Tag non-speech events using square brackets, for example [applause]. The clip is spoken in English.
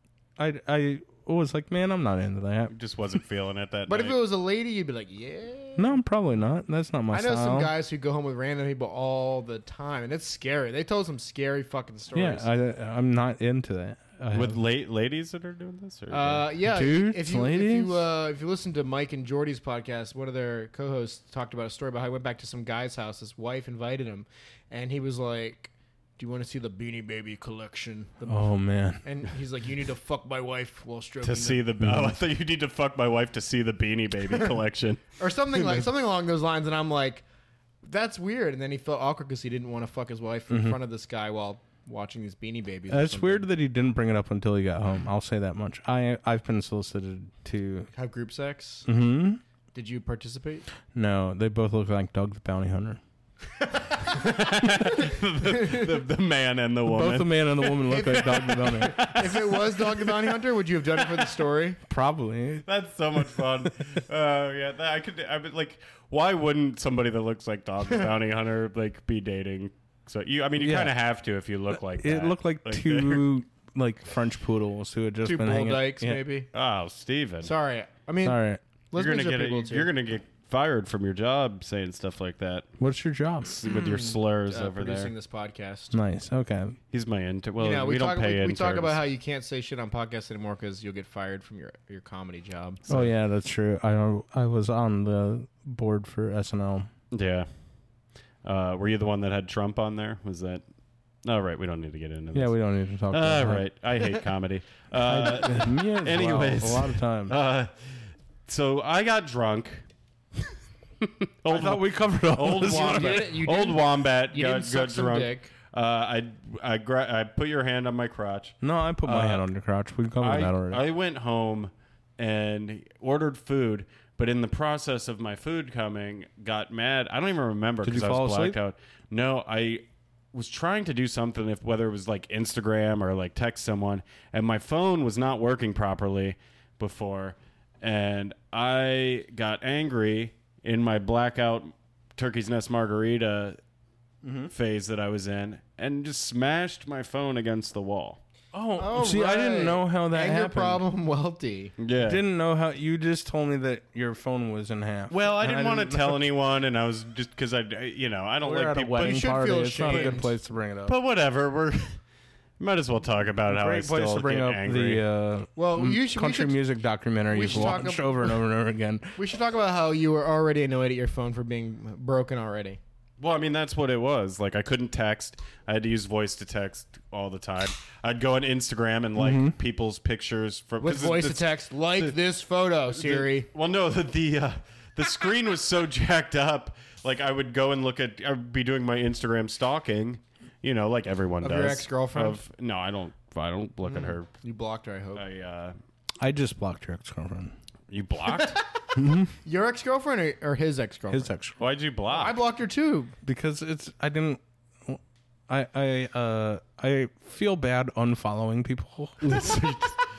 I I was like, man, I'm not into that. Just wasn't feeling it that But if night. it was a lady, you'd be like, "Yeah." No, I'm probably not. That's not my I know style. some guys who go home with random people all the time, and it's scary. They told some scary fucking stories. Yeah, I, I'm not into that. I with late ladies that are doing this, or Uh, yeah, Dudes, if you if ladies? you uh, if you listen to Mike and Jordy's podcast, one of their co-hosts talked about a story about how he went back to some guy's house. His wife invited him, and he was like, "Do you want to see the Beanie Baby collection?" The- oh man, And he's like, "You need to fuck my wife while stroking to the-" see the. Oh, I thought you need to fuck my wife to see the Beanie Baby collection. [laughs] [laughs] or something like something along those lines." And I'm like, "That's weird." And then he felt awkward because he didn't want to fuck his wife in front of this guy while watching these Beanie Babies. or Mm-hmm. that's something. Uh, weird that he didn't bring it up until he got home. I'll say that much. I I've been solicited to. Have group sex? Hmm. Did you participate? No, they both look like Doug the Bounty Hunter. the, the man and the Both the woman. man and the woman look like Doug [laughs] the Bounty. Hunter. if it was Dog the Bounty Hunter, would you have done it for the story? Probably. That's so much [laughs] fun. uh, yeah, that, I could. I would like. Why wouldn't somebody that looks like Dog the Bounty Hunter like be dating? So you, I mean, you Yeah. kind of have to if you look like It that. looked like, they're- two like French poodles who had just Two been bull hanging. dykes, yeah. maybe. [laughs] Oh, Steven. Sorry, I mean, Sorry. you're lesbians gonna are get. people A, too. you're gonna get fired from your job saying stuff like that What's your job? with your slurs uh, over there. producing this podcast. Nice. Okay. He's my intern. Well, you know, we, we, talk don't pay we, we talk interns. about how you can't say shit on podcasts anymore because you'll get fired from your your comedy job. Oh yeah, that's true. I I was on the board for SNL. Yeah. Uh, were you the one that had Trump on there? Was that? All right, we don't need to get into. Yeah, this. we don't need to All talk. about [laughs] right, I hate comedy. Uh, That. Me as well, Anyways. a lot of times. uh, so I got [laughs] drunk. old [laughs] we [laughs] covered all old wombat. did- you old didn't- wombat you got, didn't suck got some drunk. dick. Uh, I I gra- I put your hand on my crotch. No, I put my Uh, hand on your crotch. We covered I, that already. I went home and ordered food, but in the process of my food coming, got mad. I don't even remember Did you because I was fall asleep? blacked out. No, I was trying to do something if whether it was like Instagram or like text someone, and my phone was not working properly before, and I got angry in my blackout turkey's nest margarita Mm-hmm. phase that I was in, and just smashed my phone against the wall. oh, Oh, see, I didn't right. know how that Anger happened. problem, [laughs] wealthy. Yeah, Didn't know how. You just told me that your phone was in half. Well, I And didn't want to tell anyone, and I was just because I, you know, I don't [laughs] We're like at a people. wedding you should party. feel It's not a good ashamed. place to bring it up. But whatever, we're [laughs] might as well talk about how I Great place still to bring get up angry. the uh, Well, m- you should- we country should- music documentary we you've should talk watched ab- over and over and over again. We should talk about how you were already annoyed at your phone for being broken already. well, I mean, that's what it was. Like I couldn't text. I had to use voice to text all the time. I'd go on Instagram and like Mm-hmm. people's pictures from With 'cause it's- voice to it's- text, like this photo, Siri. [laughs] Well, no, the the, uh, the screen was so jacked up. Like I would go and look at. I would be doing my Instagram stalking. You know, like everyone Of does. your ex-girlfriend? Of- No, I don't. I don't look at Mm. her. you blocked her, I hope. I uh, I just blocked your ex girlfriend. you blocked. [laughs] Your ex girlfriend or, or his ex girlfriend? His ex Why'd you block? I blocked her too. because it's I didn't. I I uh I feel bad unfollowing [laughs] people, [laughs]